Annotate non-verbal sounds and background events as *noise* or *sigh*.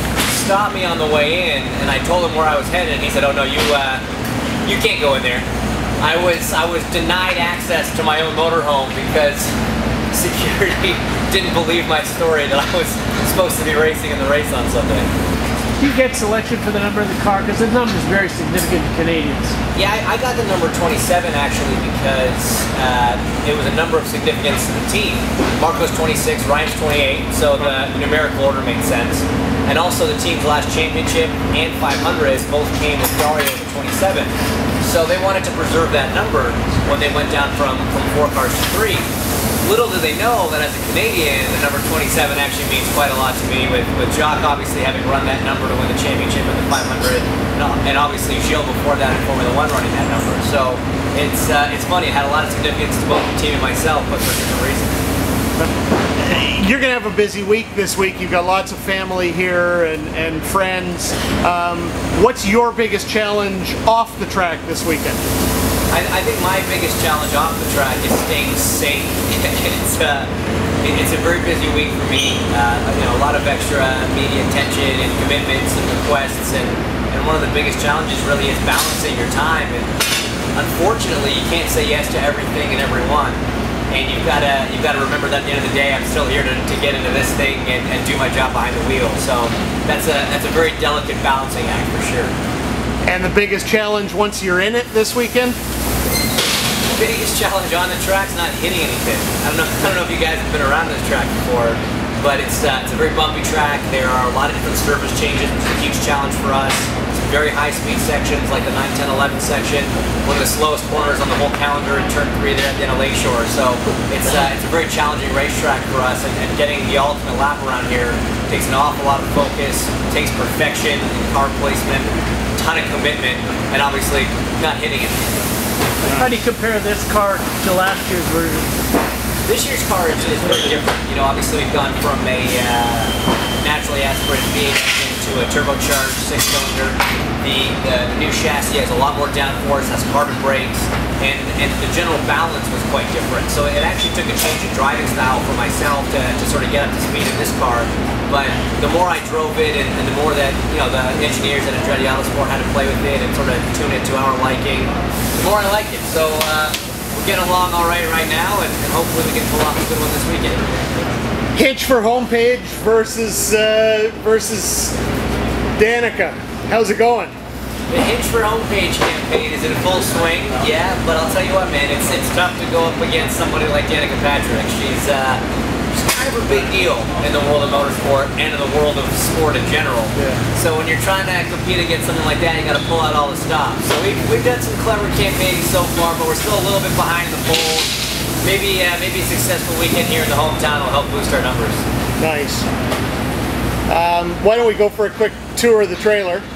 stopped me on the way in, and I told him where I was headed, and he said, oh no, you, uh, you can't go in there. I was, I was denied access to my own motorhome because *laughs* security *laughs* didn't believe my story that I was supposed to be racing in the race on Sunday. Do you get selection for the number of the car? Because the number is very significant to Canadians. Yeah, I, I got the number 27 actually because uh, it was a number of significance to the team. Marco's 26, Ryan's 28, so the numerical order made sense. And also the team's last championship and 500s both came with Dario at 27. So they wanted to preserve that number when they went down from, from four cars to three little do they know that as a Canadian, the number 27 actually means quite a lot to me, with, with Jacques obviously having run that number to win the championship in the 500, and obviously Gilles before that in Formula One running that number. So it's, uh, it's funny, it had a lot of significance to both the team and myself, but for different reasons. *laughs* You're going to have a busy week this week. You've got lots of family here and, and friends. Um, what's your biggest challenge off the track this weekend? I, I, think my biggest challenge off the track is staying safe. *laughs* it's, uh, it's a very busy week for me. Uh, you know, a lot of extra media attention and commitments and requests, and, and one of the biggest challenges really is balancing your time. And unfortunately, you can't say yes to everything and everyone. And you've got to you've got to remember that at the end of the day, I'm still here to, to get into this thing and, and do my job behind the wheel. So that's a that's a very delicate balancing act for sure. And the biggest challenge once you're in it this weekend? The biggest challenge on the track is not hitting anything. I don't know. I don't know if you guys have been around this track before, but it's uh, it's a very bumpy track. There are a lot of different surface changes, which is a huge challenge for us. Some very high speed sections, like the 9, 10, 11 section. One of the slowest corners on the whole calendar in turn three there at the end of Lakeshore. So it's uh, it's a very challenging racetrack for us, and, and getting the ultimate lap around here takes an awful lot of focus, takes perfection in car placement, ton of commitment, and obviously not hitting it. How do you compare this car to last year's version? This year's car is, is very different. You know, obviously we've gone from a uh, naturally aspirated V8 engine to a turbocharged six-cylinder. The, the, new chassis has a lot more downforce, has carbon brakes, and, and the general balance was quite different. So it actually took a change in driving style for myself to, to sort of get up to speed in this car. But the more I drove it and, and the more that, you know, the engineers at Andretti Autosport had to play with it and sort of tune it to our liking, the more I like it. So uh, we're getting along all right right now and, and hopefully we can pull off a good one this weekend. Hinch for homepage versus uh, versus Danica. How's it going? The Hinch for Homepage campaign is in full swing, yeah, but I'll tell you what, man, it's it's tough to go up against somebody like Danica Patrick. She's uh, she's kind of a big deal in the world of motorsport and in the world of sport in general. Yeah. So when you're trying to compete against something like that, you got to pull out all the stops. So we've, we've done some clever campaigning so far, but we're still a little bit behind the polls. Maybe uh, maybe a successful weekend here in the hometown will help boost our numbers. Nice. Um, why don't we go for a quick tour of the trailer?